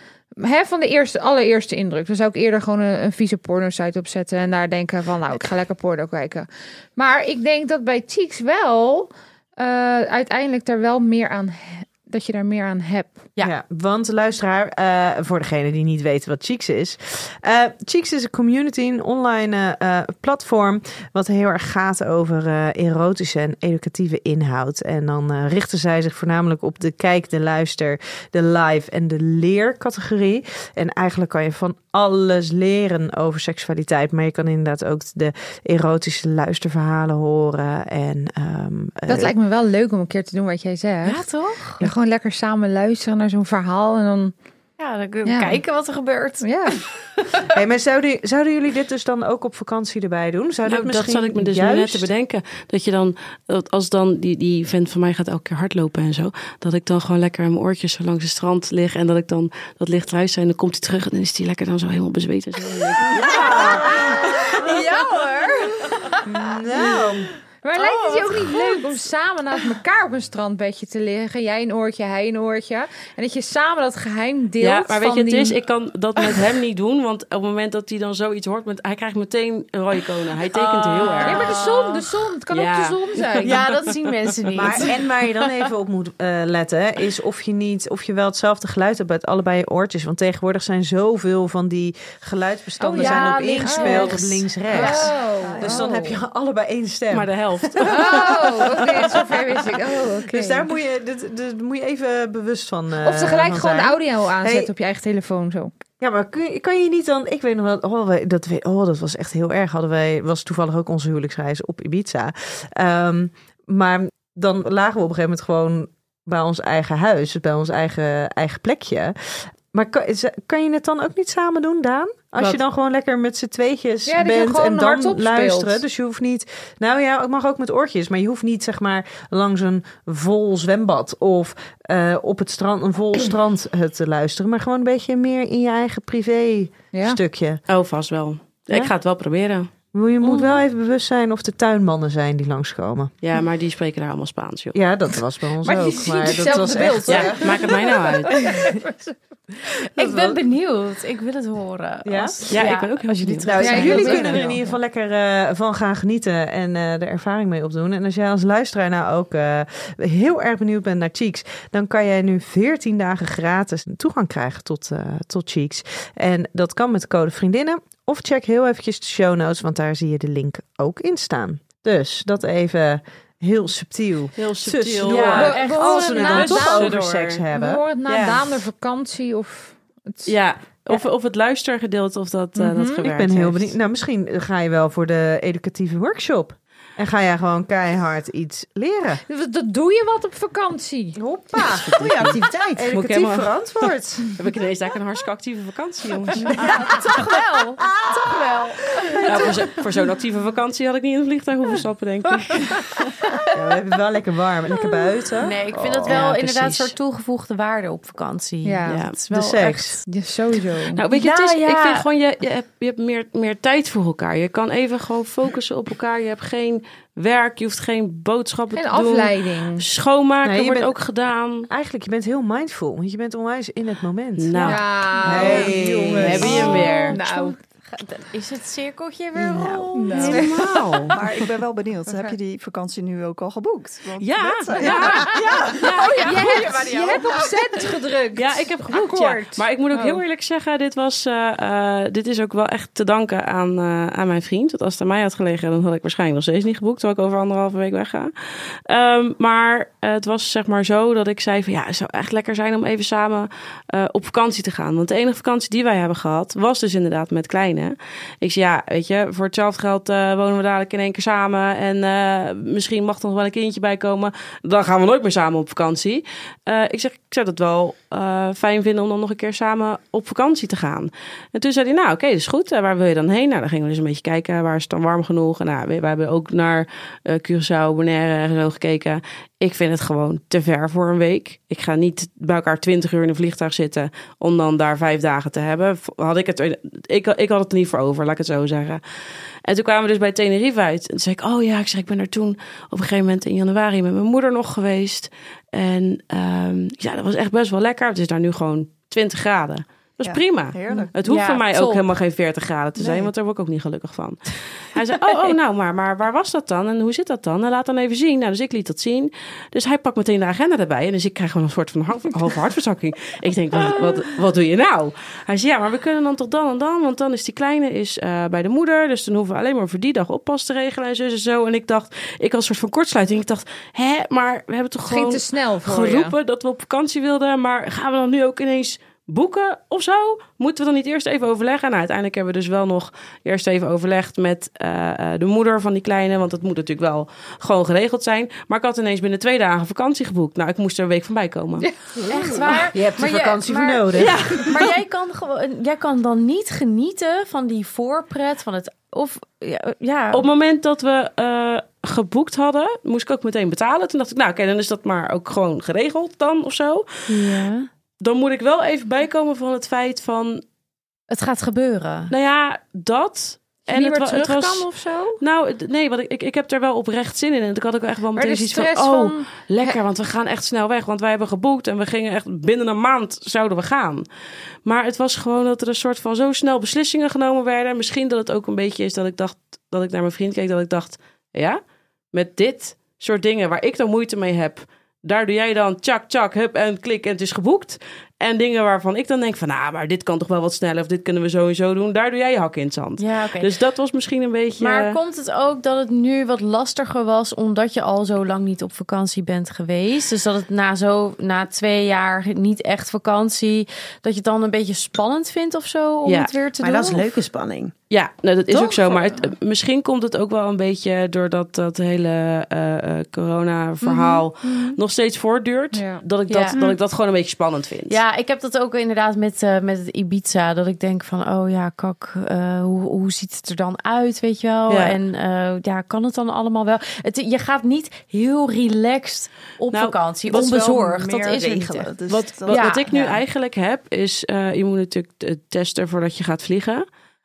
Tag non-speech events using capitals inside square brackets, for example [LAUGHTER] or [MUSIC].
Hè, van de eerste, allereerste indruk. Dan zou ik eerder gewoon een, een vieze porno-site opzetten en daar denken van nou, ik ga lekker porno kijken. Maar ik denk dat bij Cheeks wel eh, uiteindelijk er wel meer aan, he- dat je daar meer aan hebt. Ja. Ja. want luisteraar, eh, voor degene die niet weten wat Cheeks is. eh Cheeks is een community, een online eh, eh, platform. wat heel erg gaat over eh, erotische en educatieve inhoud. En dan eh, richten zij zich voornamelijk op de kijk, de luister, de live en de leercategorie. En eigenlijk kan je van alles leren over seksualiteit. Maar je kan inderdaad ook de erotische luisterverhalen horen. En, ehm, eh, Dat lijkt me wel leuk om een keer te doen wat jij zegt. Ja, toch? En gewoon lekker samen luisteren naar zo'n verhaal en dan... Ja, dan kunnen we Ja. kijken wat er gebeurt. Ja, Hey, maar zouden, zouden jullie dit dus dan ook op vakantie erbij doen? Nou, Zou dat, dat misschien zat ik me dus nu net juist... te bedenken. Dat je dan, dat als dan die, die vent van mij gaat elke keer hardlopen en zo. Dat ik dan gewoon lekker in mijn oortjes zo langs het strand lig. En dat ik dan dat licht luister. En dan komt hij terug en dan is hij lekker dan zo helemaal bezweet. En zo. En dan denk ik, Ja hoor. Nou, Maar lijkt het je ook niet leuk om samen naast elkaar op een strandbedje te liggen? Jij een oortje, hij een oortje. En dat je samen dat geheim deelt. Ja, maar weet van je, het die... is, ik kan dat met hem niet doen. Want op het moment dat hij dan zoiets hoort, met, hij krijgt meteen een rode konen. Hij tekent heel erg. Nee, maar de zon, de zon. Het kan Ja. ook de zon zijn. Ja, dat zien mensen niet. maar, en waar je dan even op moet eh, letten, hè, is of je niet, of je wel hetzelfde geluid hebt bij allebei je oortjes. Want tegenwoordig zijn zoveel van die geluidsbestanden Oh ja, zijn op links, ingespeeld rechts. op links-rechts. Oh. Dus dan heb je allebei één stem. Maar de helft. Oh, oké, zover wist ik. Oh, oké. Dus daar moet je, dit, dit moet je even bewust van eh, Of tegelijk van gewoon de zijn. audio aanzetten Hey. op je eigen telefoon. Zo. Ja, maar kun je, kan je niet dan... Ik weet nog wel... Oh, wij- dat, we- oh, dat was echt heel erg. Hadden wij, was toevallig ook onze huwelijksreis op Ibiza. Ehm, maar dan lagen we op een gegeven moment gewoon bij ons eigen huis. dus Bij ons eigen, eigen plekje. Maar kan, is- kan je het dan ook niet samen doen, Daan? Als Wat? je dan gewoon lekker met z'n tweetjes Ja, dat je bent gewoon en hardop dan luisteren. speelt. Dus je hoeft niet... Nou ja, het mag ook met oortjes. Maar je hoeft niet zeg maar langs een vol zwembad of eh, op het strand, een [CLEARS THROAT] vol strand eh, te luisteren. Maar gewoon een beetje meer in je eigen privé Ja. stukje. [LAUGHS] Oh, vast wel. Ik ga het wel proberen. Maar Je moet wel even bewust zijn of er tuinmannen zijn die langskomen. Ja, maar die spreken daar allemaal Spaans, joh. Ja, dat was bij ons Maar die ook. zien maar dat hetzelfde was beeld, echt... hè? Ja. Ja, maakt het mij nou uit. ik ben benieuwd. Ik wil het horen. Ja? Als- Ja, ik ben ook heel als jullie benieuwd. trouwens Ja, zijn. ik Jullie wil het kunnen er in ieder geval lekker eh, van gaan genieten en eh er ervaring mee opdoen. En als jij als luisteraar nou ook eh, heel erg benieuwd bent naar Cheeks, dan kan jij nu 14 dagen gratis toegang krijgen tot, eh, tot Cheeks. En dat kan met code vriendinnen. Of check heel eventjes de show notes, want daar zie je de link ook in staan. Dus dat even heel subtiel. Heel subtiel. Tussendoor. We- Ja, we, horen Als het we het dan na toch Daan- over seks Oh, nou, we hebben. horen het na Ja. Daan de vakantie of... Het... ja. Of, of het luistergedeelte of dat, eh, dat Ik gewerkt ben heel heeft. benieuwd. Nou, misschien ga je wel voor de educatieve workshop. En ga jij gewoon keihard iets leren. Dat dat doe je wat op vakantie. [LAUGHS] Hoppa. Goede activiteit. Moet ik Educatief helemaal- verantwoord. Heb ik ineens eigenlijk een hartstikke actieve vakantie, [LAUGHS] jongens. Toch wel. Nou, voor zo- voor zo'n actieve vakantie had ik niet in een vliegtuig hoeven stappen, denk ik. [LAUGHS] Ja, we hebben het wel lekker warm en lekker buiten. Nee, ik vind dat wel Oh. Ja, inderdaad een precies. soort toegevoegde waarde op vakantie. Ja. het is wel De seks. echt- Ja, sowieso. Nou, weet je, het Ja, is, ik ja. vind gewoon, je, je hebt, je hebt meer, meer tijd voor elkaar. Je kan even gewoon focussen op elkaar. Je hebt geen werk, je hoeft geen boodschappen En te doen. afleiding. Schoonmaken Nee, je wordt bent- ook gedaan. Eigenlijk, je bent heel mindful. Want je bent onwijs in het moment. Nou, Ja, Hey, jongens. hebben je hem weer. Nou, Dan is het cirkeltje weer Nou, rond. helemaal. Maar ik ben wel benieuwd. Heb je die vakantie nu ook al geboekt? Want Ja, dit, ja, eh, ja. je, hebt, je hebt op zet gedrukt. Ja, ik heb geboekt. Ja. Akkoord. Maar ik moet ook Oh. heel eerlijk zeggen, dit, was, eh, eh, dit is ook wel echt te danken aan, eh, aan mijn vriend. Want als het aan mij had gelegen, dan had ik waarschijnlijk nog steeds niet geboekt. Terwijl ik over anderhalve week wegga. Ehm, maar eh, het was zeg maar zo dat ik zei van ja, het zou echt lekker zijn om even samen eh, op vakantie te gaan. Want de enige vakantie die wij hebben gehad, was dus inderdaad met kleine. kleine. Ik zei, ja, weet je, voor hetzelfde geld eh, wonen we dadelijk in één keer samen. En eh, misschien mag er nog wel een kindje bij komen. Dan gaan we nooit meer samen op vakantie. Eh, ik zeg, ik zou dat wel eh, fijn vinden om dan nog een keer samen op vakantie te gaan. En toen zei hij, nou oké, dat is goed. Eh, waar wil je dan heen? Nou, dan gingen we dus een beetje kijken. Waar is het dan warm genoeg? En nou, we, we hebben ook naar eh, Curaçao, Bonaire en zo gekeken. Ik vind het gewoon te ver voor een week. Ik ga niet bij elkaar 20 uur in een vliegtuig zitten om dan daar vijf dagen te hebben. V- Had ik, het, ik, ik had het er niet voor over, laat ik het zo zeggen. En toen kwamen we dus bij Tenerife uit. En toen zei ik, oh ja, ik, zeg, ik ben er toen op een gegeven moment in januari met mijn moeder nog geweest. En ehm, ja, dat was echt best wel lekker. Het is daar nu gewoon 20 graden. Dat is Ja, prima. Heerlijk. Het hoeft Ja, voor mij ook top. helemaal geen 40 graden te zijn, want daar word ik ook niet gelukkig van. Hij zei, oh, oh nou, maar, maar waar was dat dan? En hoe zit dat dan? En laat dan even zien. Nou, dus ik liet dat zien. Dus hij pakt meteen de agenda erbij. En dus ik krijg gewoon een soort van half- halve hartverzakking. Ik denk, wat, wat, wat doe je nou? Hij zei, ja, maar we kunnen dan toch dan en dan. Want dan is die kleine is, eh, bij de moeder. Dus dan hoeven we alleen maar voor die dag oppas te regelen en zo en zo. En ik dacht, ik had een soort van kortsluiting. Ik dacht, hè, maar we hebben toch Het ging gewoon te snel voor geroepen dat we op vakantie wilden. Maar gaan we dan nu ook ineens boeken of zo? Moeten we dan niet eerst even overleggen? Nou, uiteindelijk hebben we dus wel nog eerst even overlegd met eh, eh, de moeder van die kleine. Want dat moet natuurlijk wel gewoon geregeld zijn. Maar ik had ineens binnen twee dagen vakantie geboekt. Nou, ik moest er een week van bij komen. Echt waar? [LAUGHS] Je hebt er Maar jij- vakantie maar- voor nodig. Maar jij kan, gewoon, jij kan dan niet genieten van die voorpret van het. Of ja, ja. Op het moment dat we eh, geboekt hadden, moest ik ook meteen betalen. Toen dacht ik, nou oké, dan is dat maar ook gewoon geregeld dan of zo. Ja. Dan moet ik wel even bijkomen van het feit van, Het gaat gebeuren. nou ja, dat... En niet het, meer wa- terug het was, kan of zo? Nou, d- nee, want ik, ik, ik heb er wel oprecht zin in. En ik had ook echt wel Maar meteen de zoiets van, stress oh, van... lekker, want we gaan echt snel weg. Want wij hebben geboekt en we gingen echt binnen een maand zouden we gaan. Maar het was gewoon dat er een soort van zo snel beslissingen genomen werden. Misschien dat het ook een beetje is dat ik dacht, dat ik naar mijn vriend keek, dat ik dacht, ja, met dit soort dingen waar ik dan moeite mee heb. Daar doe jij dan tjak, tjak, hup en klik en het is geboekt. En dingen waarvan ik dan denk van, nou, maar dit kan toch wel wat sneller of dit kunnen we zo en zo doen. Daar doe jij je hak in het zand. Ja, oké. Dus dat was misschien een beetje... Maar komt het ook dat het nu wat lastiger was omdat je al zo lang niet op vakantie bent geweest? Dus dat het na zo na twee jaar niet echt vakantie, dat je het dan een beetje spannend vindt of zo om Ja, het weer te Maar doen? dat is leuke spanning. Ja, nou, dat is Toch? ook zo. Maar het, eh, misschien komt het ook wel een beetje doordat dat hele eh, eh, corona-verhaal nog steeds voortduurt. Ja. Dat, ik dat, Mhm, Ja. dat ik dat gewoon een beetje spannend vind. Ja, ik heb dat ook inderdaad met, eh, met het Ibiza. Dat ik denk van, oh ja, kak, eh, hoe, hoe ziet het er dan uit, weet je wel? Ja. En eh, ja, kan het dan allemaal wel? Het, je gaat niet heel relaxed op Nou, vakantie, dat is wel onbezorgd. Dat Meer is er niet regelen. echt. Dus Wat, dat- wat, Ja. wat ik nu eigenlijk heb, is eh, je moet natuurlijk eh, testen voordat je gaat vliegen.